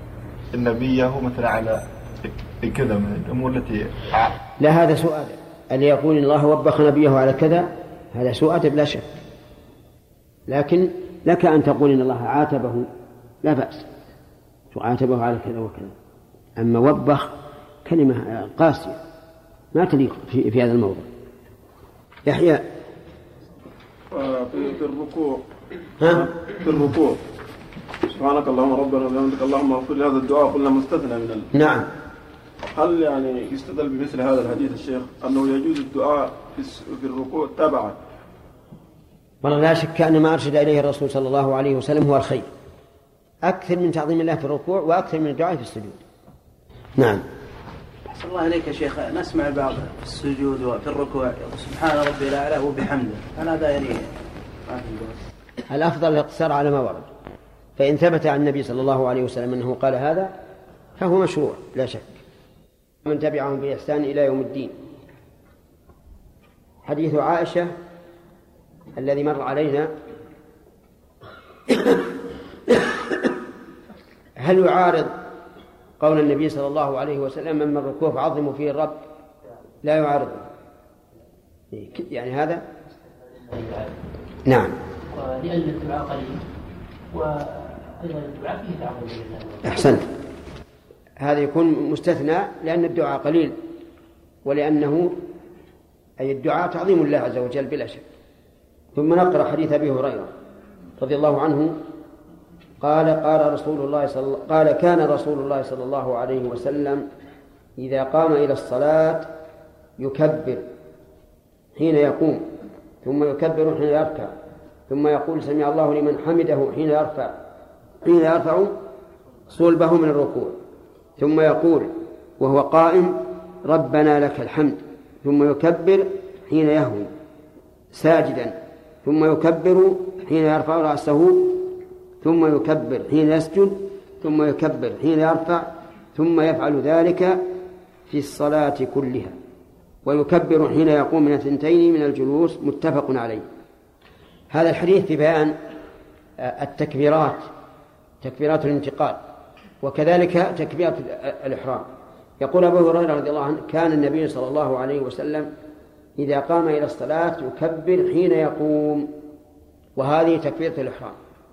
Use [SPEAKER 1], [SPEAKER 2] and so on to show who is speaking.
[SPEAKER 1] نبيه مثلا على كذا من الأمور التي
[SPEAKER 2] لا هذا سؤال. اللي يقول الله وبخ نبيه على كذا هذا سوء أدب لا شك. لكن لك أن تقول إن الله عاتبه لا بأس. تعاتبه على كذا وكذا. أما وبخ كلمة قاسية. ما تليق في, في هذا الموضوع. يحيى.
[SPEAKER 3] آه، في, في الركوع.
[SPEAKER 2] ها؟
[SPEAKER 3] في الركوع. سبحانك اللهم ربنا وبحمدك اللهم اغفر لي هذا الدعاء قلنا مستثنى من ال...
[SPEAKER 2] نعم.
[SPEAKER 3] هل يعني يستدل بمثل هذا الحديث الشيخ أنه يجوز الدعاء في, الس- في الركوع تبعا؟
[SPEAKER 2] والله لا شك أن ما أرشد إليه الرسول صلى الله عليه وسلم هو الخير. أكثر من تعظيم الله في الركوع وأكثر من الدعاء في السجود. نعم.
[SPEAKER 4] أحسن الله إليك يا شيخ. نسمع البعض في السجود وفي الركوع. سبحان ربي الأعلى وبحمده هل هذا يعني؟ ما في
[SPEAKER 2] الأفضل الاقتصار على ما ورد. فإن ثبت عن النبي صلى الله عليه وسلم أنه قال هذا فهو مشروع لا شك. من تبعهم بإحسان إلى يوم الدين. حديث عائشة الذي مر علينا. هل يعارض قول النبي صلى الله عليه وسلم من الركوع فعظموا فيه الرب؟ لا يعارض. يعني هذا؟ نعم.
[SPEAKER 5] لأن الدعاء قليل.
[SPEAKER 2] أحسنت. هذا يكون مستثنى لأن الدعاء قليل ولأنه أي الدعاء تعظيم الله عز وجل بلا شك. ثم نقرأ حديث أبي هريرة رضي الله عنه. قال قال رسول الله صلى قال كان رسول الله صلى الله عليه وسلم إذا قام إلى الصلاة يكبر حين يقوم ثم يكبر حين يركع ثم يقول سمع الله لمن حمده حين يرفع. حين يرفع صلبه من الركوع ثم يقول وهو قائم ربنا لك الحمد ثم يكبر حين يهوي ساجدا ثم يكبر حين يرفع رأسه ثم يكبر حين يسجد ثم يكبر حين يرفع ثم يفعل ذلك في الصلاة كلها ويكبر حين يقوم من الثنتين من الجلوس متفق عليه. هذا الحديث في بيان التكبيرات تكبيرات الانتقال وكذلك تكبيرة الإحرام. يقول أبو هريرة رضي الله عنه كان النبي صلى الله عليه وسلم إذا قام إلى الصلاة يكبر حين يقوم وهذه تكبيرة الإحرام.